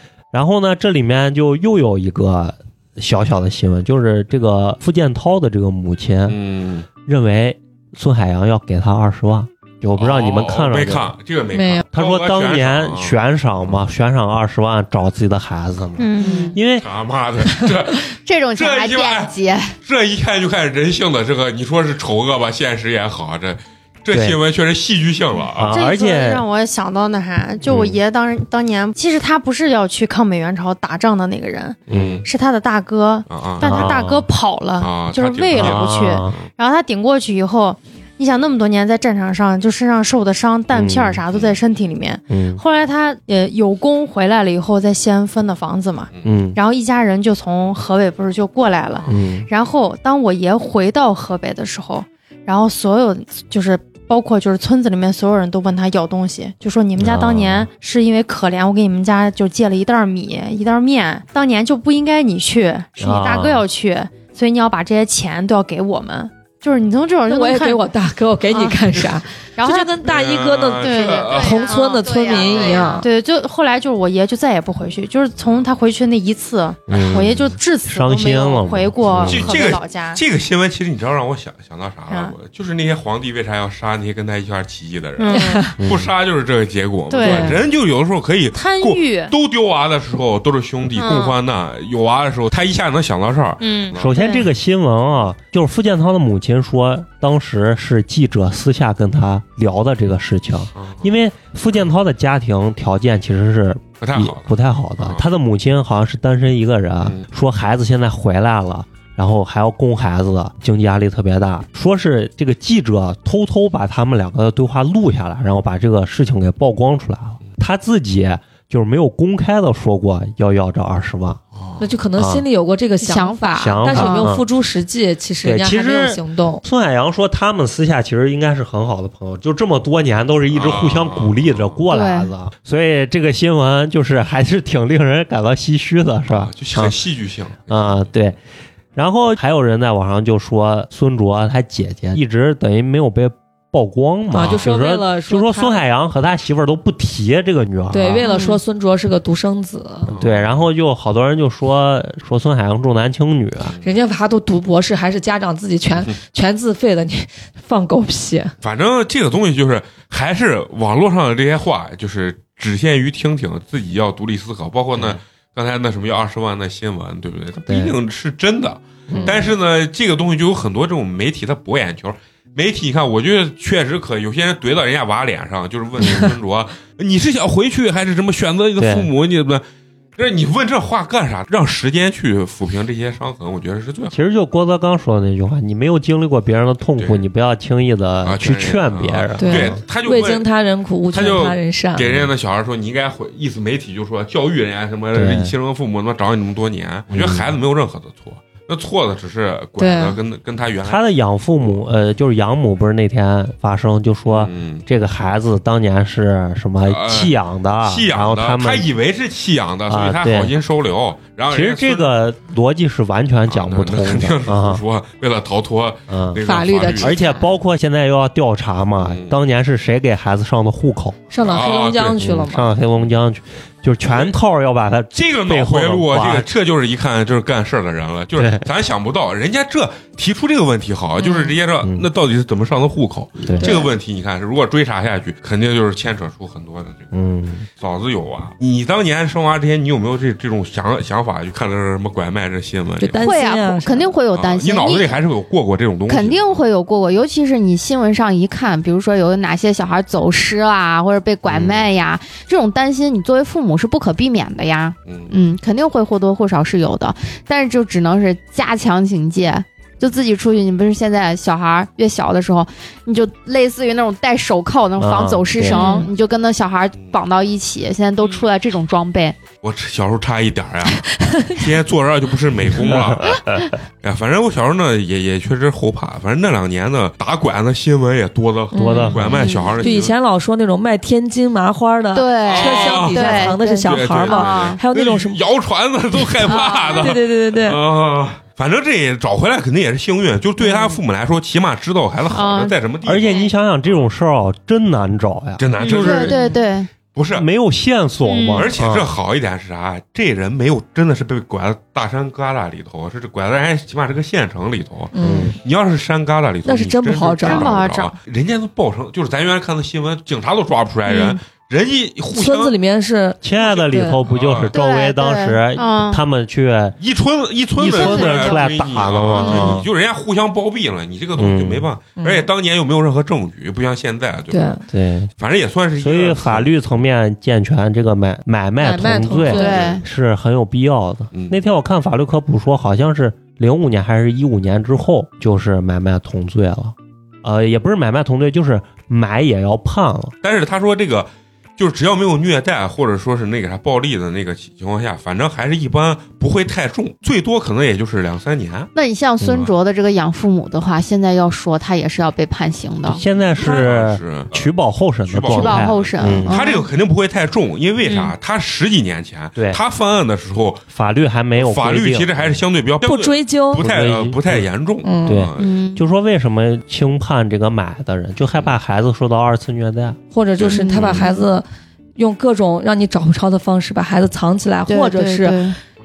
然后呢，这里面就又有一个小小的新闻，就是这个付建涛的这个母亲嗯，认为孙海洋要给他二十万，就哦我不知道你们看了哦没没。看这个没没看。有他说当年选啊悬赏啊嘛，悬赏二十万找自己的孩子呢，嗯嗯，因为他妈的，这这种钱还这意呃外惦记，这一看就看人性的这个，你说是丑恶吧，现实也好，啊这这对新闻确实戏剧性了啊啊。这而一说且让我想到那啥，就我嗯爷当当年，其实他不是要去抗美援朝打仗的那个人，嗯是他的大哥，啊啊但他大哥啊跑了，啊，就是他为顶不了不去啊然后他顶过去以后，你想那么多年在战场上，就身上受的伤、弹片儿啥都在身体里面。嗯后来他呃有功回来了以后，在西安分的房子嘛，嗯然后一家人就从河北不是就过来了。嗯然后当我爷回到河北的时候，然后所有就是包括就是村子里面所有人都问他要东西，就说你们家当年啊是因为可怜，我给你们家就借了一袋米一袋面，当年就不应该你去，是你大哥要去，啊所以你要把这些钱都要给我们。就是你从这种就那我能也看啊给，我大哥，我给你干啥？ 然后这他就跟大衣哥的对对啊同村的村民一样，对，就后来就是我爷就再也不回去，就是从他回去那一次，嗯我爷就至此伤都没心了有嘛嗯回过这河这北个老家。这个新闻其实你知道让我想想到啥了啊？我就是那些皇帝为啥要杀那些跟他一块儿起义的人？嗯，不杀就是这个结果嘛。对吧人就有的时候可以贪过欲，都丢娃的时候都是兄弟嗯共患难，有娃的时候他一下能想到事儿。嗯首先，对这个新闻啊，就是付建涛的母亲说，当时是记者私下跟他聊的这个事情，因为付建涛的家庭条件其实是不太比好。不太好的啊，他的母亲好像是单身一个人，啊嗯说孩子现在回来了。然后还要供孩子，经济压力特别大。说是这个记者偷偷把他们两个的对话录下来，然后把这个事情给曝光出来了。他自己就是没有公开的说过要要这二十万，那就可能心里有过这个法，想法但是有没嗯有付诸实际，其实对人家还没其有实行动。孙海洋说，他们私下其实应该是很好的朋友，就这么多年都是一直互相鼓励着过来的，啊所以这个新闻就是还是挺令人感到唏嘘的，是吧啊？就很戏剧性啊、啊，对。然后还有人在网上就说，孙卓他姐姐一直等于没有被曝光嘛，啊就就是说为了就说说他孙海洋和他媳妇儿都不提这个女儿，对，为了说嗯孙卓是个独生子，对，然后就好多人就说说孙海洋重男轻女，啊嗯人家娃都读博士，还是家长自 己全全自费的，你 放狗屁！反正这个东西就是还是网络上的这些话，就是只限于听听，自己要独立思考。包括呢，刚才那什么要二十万的新闻，对不嗯对？它不一定是真的，嗯但是呢，这个东西就有很多这种媒体它博眼球。媒体，你看，我觉得确实可以。有些人怼到人家娃脸上，就是问孙 卓，你是想回去还是什么选择一个父母？你怎么？就是你问这话干啥？让时间去抚平这些伤痕，我觉得是 最好。其实就郭德纲说的那句话，你没有经历过别人的痛苦，对你不要轻易啊的去劝别人。对对，他就未问经他人苦，勿劝他就他人善。给人家的小孩说你应该回，意思媒体就说教育人家什么对亲生父母他妈找你那么多年，我觉得孩子没有任何的错，那错的只是拐的跟跟他原来他的养父母，呃，就是养母，不是那天发生，就说嗯这个孩子当年是什么呃弃养的，弃啊然养后的，他们以为是弃养的，啊所以他对好心收留，然后其实人家孙这个逻辑是完全讲不通啊那肯定是的胡啊，说，为了逃脱嗯那。个法律律的制裁而且包括现在又要调查嘛嗯，当年是谁给孩子上的户口，啊嗯上到黑龙江去了上嘛？到黑龙江去，就是全套要把它这个背脑后回的路啊，瓜这个这就是一看就是干事儿的人了，就是对咱想不到，人家这提出这个问题好，啊就是直接说嗯那到底是怎么上的户口？对这个问题你看，如果追查下去，肯定就是牵扯出很多的这个。嗯，嫂子有啊，你当年生娃之前，你有没有这这种想想法？就看到什么拐卖这新闻这就种，担会心啊，肯定会有担心。啊你脑子里还是有过过这种东西，肯定会有过过，尤其是你新闻上一看，比如说有哪些小孩走失啦，或者被拐卖呀，这种担心你作为父母是不可避免的呀。嗯。嗯，肯定会或多或少是有的，但是就只能是加强警戒。就自己出去，你不是现在小孩儿越小的时候，你就类似于那种戴手铐那种防啊走失对绳，嗯你就跟那小孩儿绑到一起。现在都出来这种装备，我小时候差一点儿呀，今天坐这儿就不是美工 了。哎，反正我小时候呢，也也确实后怕。反正那两年呢，打拐的新闻也多的，多的拐卖小孩的就新闻。嗯以前老说那种卖天津麻花的，对，车厢啊底下对藏的是小对孩儿嘛啊还有那种什么谣传的都害怕的。对对对对对，啊，反正这找回来肯定也是幸运，就对他父母来说，起码知道孩子好啊的嗯在什么地方而。且你想想这种事儿啊，真难找呀，真嗯难，就对是对对，不是，嗯没有线索嘛，而且啊这好一点是啥？这人没有真的是被拐到大山旮旯里头，是拐到人家起码是个县城里头。嗯，你要是山旮旯里头，那是你真真不好是找真真不好找。人家都报成，就是咱原来看的新闻，警察都抓不出来人嗯，人家互村子相里面是亲爱的里头不就是赵薇当时嗯，他们去一村一村一子村人子人出出来追打你了嘛啊你？啊就人家互相包庇了，你这个东西就没办法。嗯而且当年又没有任何证据，不像现在，对对吧？对，反正也算是一个所以法律层面健全这个买买卖买卖同同罪罪对是很有必要的。嗯那天我看法律科普说，好像是零五年还是一五年之后，就是买卖同罪了。呃，也不是买卖同罪，就是买也要判了。但是他说这个，就是只要没有虐待或者说是那个啥暴力的那个情况下，反正还是一般不会太重，最多可能也就是两三年。那你像孙嗯卓的这个养父母的话，现在要说他也是要被判刑的，现在是啊是取保候审的取保哦状取保态，候审。嗯嗯他这个肯定不会太重，因为啥？他十几年前，对他犯案的时候，法律还没有法律规定其实还是相对比较不追究不，太不追呃不太严重。嗯对嗯嗯，就说为什么轻判这个买的人，就害怕孩子受到二次虐待。或者就是他把嗯孩子用各种让你找不着的方式把孩子藏起来，对或者对是对